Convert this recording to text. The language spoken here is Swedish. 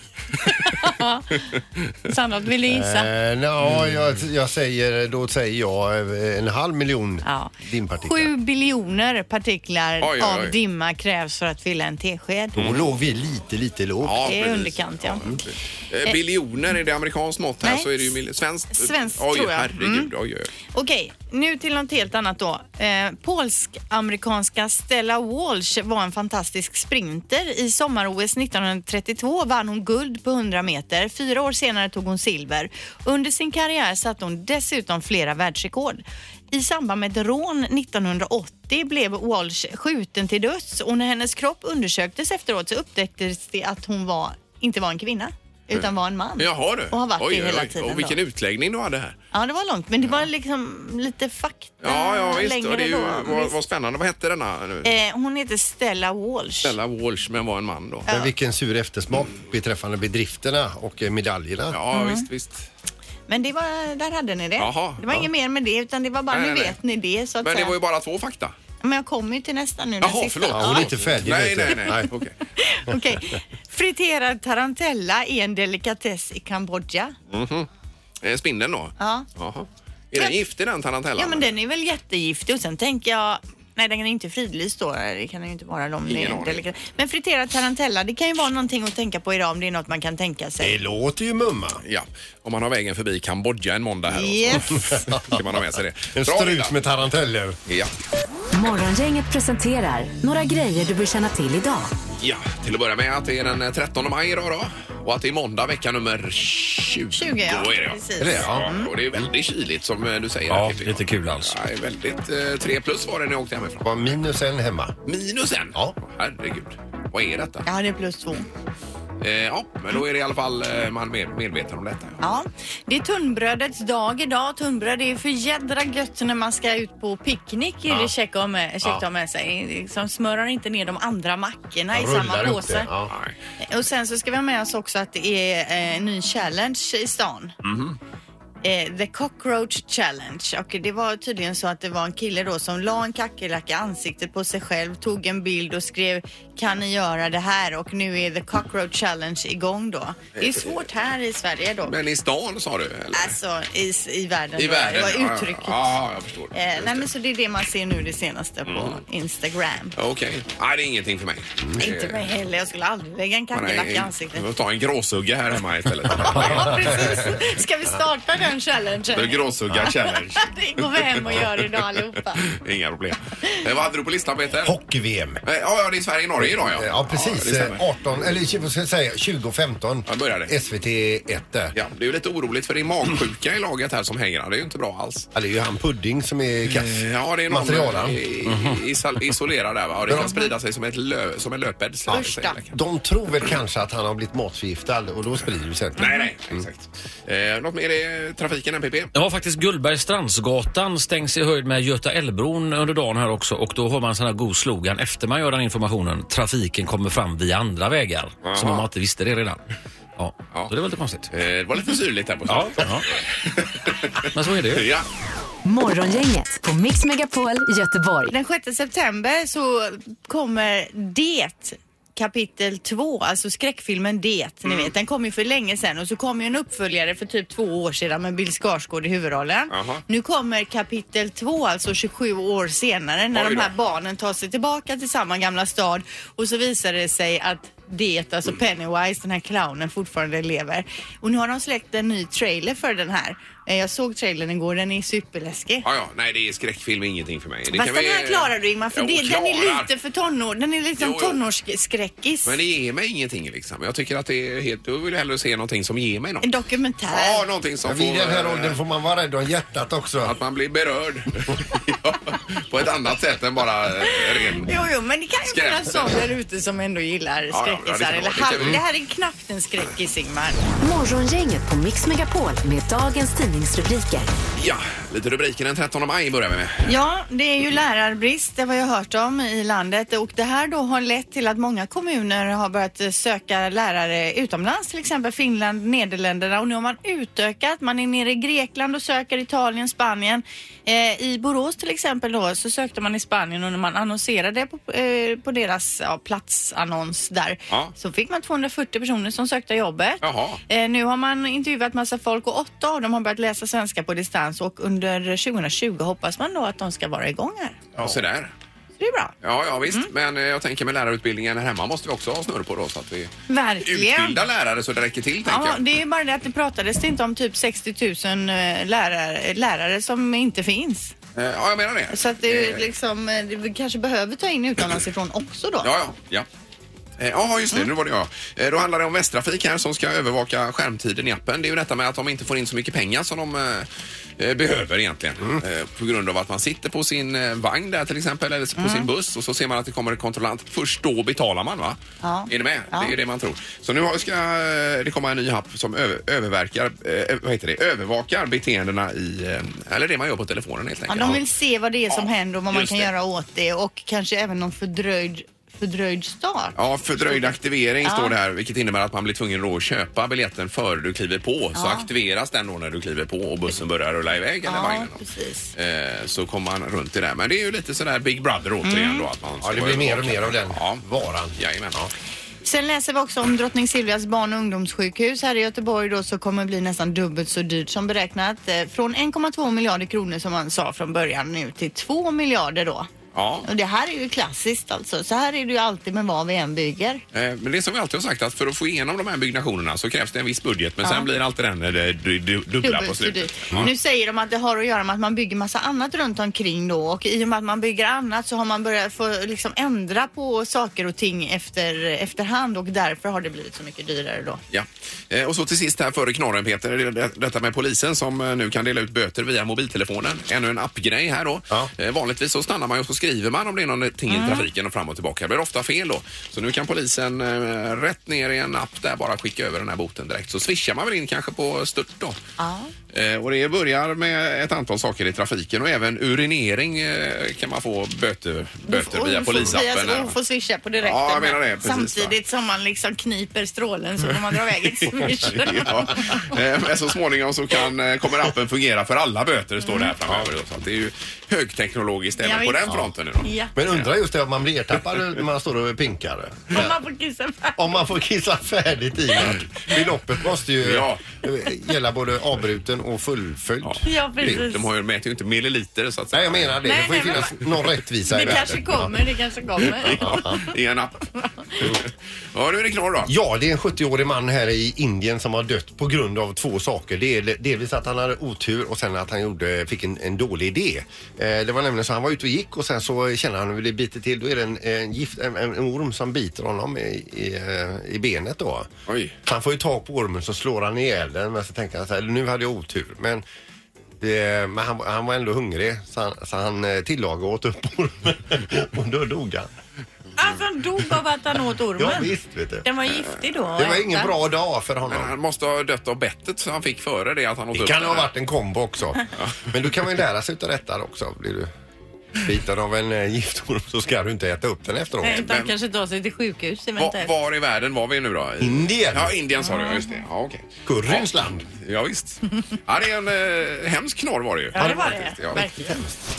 Sannolikt vill du gissa. Eh, no, Mm. jag, jag säger, då säger jag eh, en halv miljon Ja. dimpartiklar. Sju biljoner partiklar Oj, oj, oj. av dimma krävs för att fylla en tesked. Då låg vi lite, lite lågt. Ja, Det är precis. underkant, ja. Mm. Eh, Biljoner, är det amerikanskt mått här Nej. så är det ju mil- svenskt. Svenskt, oj, tror jag. Mm. Herregud, oj, oj. Okej, nu till något helt annat då. Eh, Polsk-amerikanska Stella Walsh var en fantastisk sprinter. I sommar-OS 1932 vann hon guld på 100 meter. Fyra år senare tog hon silver. Under sin karriär satte hon dessutom flera världsrekord. I samband med ett rån 1980 blev Walsh skjuten till döds och när hennes kropp undersöktes efteråt så upptäcktes det att hon var, inte var en kvinna utan var en man. Mm. Jaha du. Och har varit oj, det oj, hela oj. tiden. Och vilken utläggning du hade här. Ja, det var långt, men det var liksom lite fakta Ja, ja visst. längre Och det är ju, då. vad, Visst. vad spännande. Vad hette denna nu? Eh, hon heter Stella Walsh. Stella Walsh, men var en man då. Men vilken sur eftersmak beträffande bedrifterna och eh, medaljerna. Ja, Mm. visst, visst. Men det var, där hade ni det. Jaha, det var ja. inget mer med det, utan det var bara, Nej, nu nej, nej. vet ni det så att Men det säga. var ju bara två fakta. Men jag kommer ju till nästa nu. den Jaha, sista. förlåt. Ja, hon är inte färdig, Nej, vet nej, du. nej. Okej. Okej. Friterad tarantella är en delikatess i Kambodja. Eh, Spindeln då? Ja. Jaha. Är den giftig den tarantellan? Ja, men den är väl jättegiftig och sen tänker jag Nej, den är inte fridlyst då. Det kan den ju inte vara. De Ingen aning. delikat. Men friterad tarantella, det kan ju vara någonting att tänka på idag om det är något man kan tänka sig. Det låter ju mumma. Ja, om man har vägen förbi Kambodja en måndag här. Yes. Då kan man ha med sig det. Bra, En strut Linda. med taranteller. Ja. Morgongänget presenterar några grejer du bör känna till idag. ja, till att börja med att det är den 13 maj idag då. Och att det är måndag vecka nummer 20. 20 ja. Då är det, ja. Precis. Mm. Är det? Ja. Ja, och det är väldigt kyligt som eh, du säger. Ja, här, Pippi. lite kul alltså. Nej, väldigt. Eh, tre plus var det när jag åkte hemifrån. Var minus en hemma. Minus en? Ja. Herregud. Vad är detta? Ja, det är plus två. Eh, ja, men då är det i alla fall eh, man med, medveten om detta. Ja. Ja, det är tunnbrödets dag idag. Tunnbröd är ju för jädra gött när man ska ut på picknick. Är det käckt att ha med, käckt att ha med sig. Liksom smörar inte ner de andra mackorna i samma Rullar upp det. påse. Ja. Nej. Och sen så ska vi ha med oss också att det är eh, en ny challenge i stan. Mhm. Eh, The Cockroach Challenge. Och det var tydligen så att det var en kille då som la en kackerlacka i ansiktet på sig själv, tog en bild och skrev kan ni göra det här? Och nu är The Cockroach Challenge igång då. Det är svårt här i Sverige då. Men i stan sa du? Eller? Alltså i, i världen. I då. världen? Det ja, var ja. uttrycket. Ja, jag förstår. Eh, Just nej, det. Mm. men så det är det man ser nu det senaste på Instagram. Okej. Nej, det är ingenting för mig. Eh, Inte mig heller. Jag skulle aldrig lägga en Man är- kackerlacka i ansiktet. Jag får ta en gråsugga här hemma istället. Ja, precis. Ska vi starta den Gråzon challenge. The Gråsugga Challenge. Det går vi hem och gör idag allihopa. Inga problem. Eh, vad hade du på listan Peter? Hockey-VM. Eh, Ja, ja, det är Sverige-Norge idag ja. Ja, det precis. Eh, stämmer. 18, eller vad ska jag säga, 2015. Ja, börjar det. SVT 1 där. Ja, det är ju lite oroligt för det är magsjuka i laget här som hänger. Det är ju inte bra alls. Eh, Ja, det är ju han Pudding som är kass. Mm, Ja, det är någon Materialen. i- i- isol- isolerad där va? Och det kan sprida sig som, ett lö, som en löpeld. säger- Första. säger läkaren. De tror väl kanske att han har blivit matförgiftad och då sprider det sig. Nej, nej, exakt. Eh, något mer i trafiken, MPP? Det var faktiskt Gullbergstrandsgatan stängs i höjd med Göta Älvbron under dagen här också och då har man en sån här god slogan efter man gör den informationen. Trafiken kommer fram via andra vägar. Som om man inte visste det redan. Ja, Ja. så det var lite konstigt. Eh, det var lite syrligt där på Ja, slutet. ja. Men så är det ju. Ja. Morgongänget på Mix Megapol Göteborg. Den 6 september så kommer Det kapitel 2, alltså skräckfilmen Det. Mm. Ni vet, den kom ju för länge sedan och så kom ju en uppföljare för typ två år sedan med Bill Skarsgård i huvudrollen. Jaha. Nu kommer kapitel 2, alltså 27 år senare när Oj de här då. barnen tar sig tillbaka till samma gamla stad och så visar det sig att det, alltså Mm. Pennywise, den här clownen fortfarande lever. Och nu har de släppt en ny trailer för den här. Eh, Jag såg trailern igår, den är superläskig. Ja, ja, nej det är skräckfilm ingenting för mig. Det Fast den här klarar du Ingmar, för Jo, det, den är klarar. lite för tonår, den är liksom Jo, jo. tonårsskräckis. Men det ger mig ingenting liksom. Jag tycker att det är helt... Jag vill hellre se någonting som ger mig något. En dokumentär. Ja, någonting som Men vid den här eh, åldern får man vara rädd om hjärtat också. Att man blir berörd. ja, på ett annat sätt än bara eh, ren... Jo, jo, men det kan ju Skräp. finnas sån där ute som ändå ja, gillar det skräckisar. kan vara. eller Det kan halv... vi- det här är knappt en skräckis Ingmar. Morgongänget på Mix Megapol med dagens tidningsrubriker. Ja, lite rubriker den 13 maj börjar vi med. Ja, det är ju lärarbrist, det har jag hört om i landet och det här då har lett till att många kommuner har börjat eh, söka lärare utomlands, till exempel Finland, Nederländerna och nu har man utökat. Man är nere i Grekland och söker Italien, Spanien. Eh, I Borås till exempel då så sökte man i Spanien och när man annonserade på, eh, på deras ja, platsannons där Ja. så fick man 240 personer som sökte jobbet. Jaha. Eh, nu har man intervjuat massa folk och åtta av dem har börjat läsa svenska på distans och under 2020 hoppas man då att de ska vara igång här. Ja, så där. Så det är bra. Ja, ja Mm. visst. Men eh, jag tänker med lärarutbildningen här hemma måste vi också ha snurr på då så att vi Verkligen. utbildar lärare så det räcker till tänker Ja, jag. det är bara det att det pratades det inte om typ 60 000 eh, lärare, lärare som inte finns. Eh, Ja, jag menar det. Så att det är Eh, liksom, eh, det vi kanske behöver ta in utomlands ifrån också då. Mm. Ja, ja. ja. Eh, Ja, just det. Nu var det jag. Eh, Då handlar det om Västtrafik här som ska övervaka skärmtiden i appen. Det är ju detta med att de inte får in så mycket pengar som de eh, eh, behöver egentligen. Mm. Eh, På grund av att man sitter på sin eh, vagn där till exempel eller på Mm. sin buss och så ser man att det kommer en kontrollant. Först då betalar man va? Ja. Är ni med? Ja. Det är ju det man tror. Så nu har- ska eh, det komma en ny app som över, öververkar, eh, vad heter det? övervakar beteendena i, eh, eller det man gör på telefonen helt Ja, enkelt. de vill se vad det är som Ja, händer och vad man just kan det. göra åt det och kanske även någon fördröjd, fördröjd start. Ja, fördröjd aktivering Ja. står det här, vilket innebär att man blir tvungen då att köpa biljetten före du kliver på. Så aktiveras den då när du kliver på och bussen börjar rulla iväg eller Ja, vagnen. då. precis. Eh, så kommer man runt det där. Men det är ju lite sådär Big Brother återigen Mm. då. Att man ska Ja, det vara blir mer och övervakad. mer av den Ja. varan. Jajamän. Ja. Sen läser vi också om Drottning Silvias barn och ungdomssjukhus här i Göteborg då så kommer det bli nästan dubbelt så dyrt som beräknat. Eh, Från 1,2 miljarder kronor som man sa från början nu till 2 miljarder då. Ja. Och det här är ju klassiskt alltså. Så här är det ju alltid med vad vi än bygger. Eh, Men det är som vi alltid har sagt att för att få igenom de här byggnationerna så krävs det en viss budget men sen blir det alltid den eh, du, du, dubbla på Dubbelt så slutet. dyrt. Nu säger de att det har att göra med att man bygger massa annat runt omkring då och i och med att man bygger annat så har man börjat få liksom ändra på saker och ting efter, efterhand och därför har det blivit så mycket dyrare då. Ja. Eh, Och så till sist här före knorren Peter, det- det- detta med polisen som eh, nu kan dela ut böter via mobiltelefonen. Ännu en appgrej här då. Ja. Eh, Vanligtvis så stannar man ju och så skriver man om det är någonting i trafiken och fram och tillbaka. Det blir ofta fel då. Så nu kan polisen eh, rätt ner i en app där bara skicka över den här boten direkt. Så swishar man väl in kanske på stört då. Ja. Eh, Och det börjar med ett antal saker i trafiken och även urinering eh, kan man få böter, böter Och via får- polisappen. via- här. Och får swisha på direkten. Ja, jag menar det, med. precis, va. Samtidigt som man liksom kniper strålen så får man dra iväg ett swish. ja. Eh, Men så småningom så kan, eh, kommer appen fungera för alla böter, står Mm. det här framöver. då. Så att det är ju högteknologiskt Ja, även på visst. den fronten nu då. Ja. Men undrar just det om man blir ertappad när man står och pinkar. Om man får kissa färdigt. Om man får kissa färdigt i den. Beloppet måste ju Ja. eh, gälla både avbruten och fullföljd. Ja, precis. Det- De har ju, mäter ju inte milliliter så att säga. Nej, jag menar det. Nej, det får ju nej, finnas någon rättvisa i Det världen. kanske kommer, det kanske kommer. I en app. ja, nu är det knorr då. Ja, det är en 70-årig man här i Indien som har dött på grund av två saker. Det är delvis att han hade otur och sen att han gjorde, fick en, en dålig idé. Eh, det var nämligen så han var ute och gick och sen så känner han hur det biter till. Då är det en, en, gift, en, en orm som biter honom i, i, eh, i benet då. Oj. Så han får ju tag på ormen så slår han ihjäl den men så tänker han så här, nu hade jag otur. Men det, men han, han var ändå hungrig så han, så han eh, tillagade och åt upp ormen och då dog han. Alltså han dog av att han åt ormen. Ja, visst, vet du. Den var giftig då. att Det var äta. ingen bra dag för honom. Men han måste ha dött av bettet som han fick före det att han åt Det upp kan den ha här. varit en kombo också. Men då kan man ju lära sig utav detta också. Blir du biten av en eh, giftorm så ska du inte äta upp den efteråt. Nej, utan Men- kanske tar sig till sjukhus Va, eventuellt. var i världen var vi nu då? I... Indien. Ja, Indien sa du. Ja, just det. Ja, okej. Curryns ja. land. Ja, visst. Ja, det är en eh, hemsk knorr var det ju. Ja, det var det. Faktiskt, ja. Verkligen.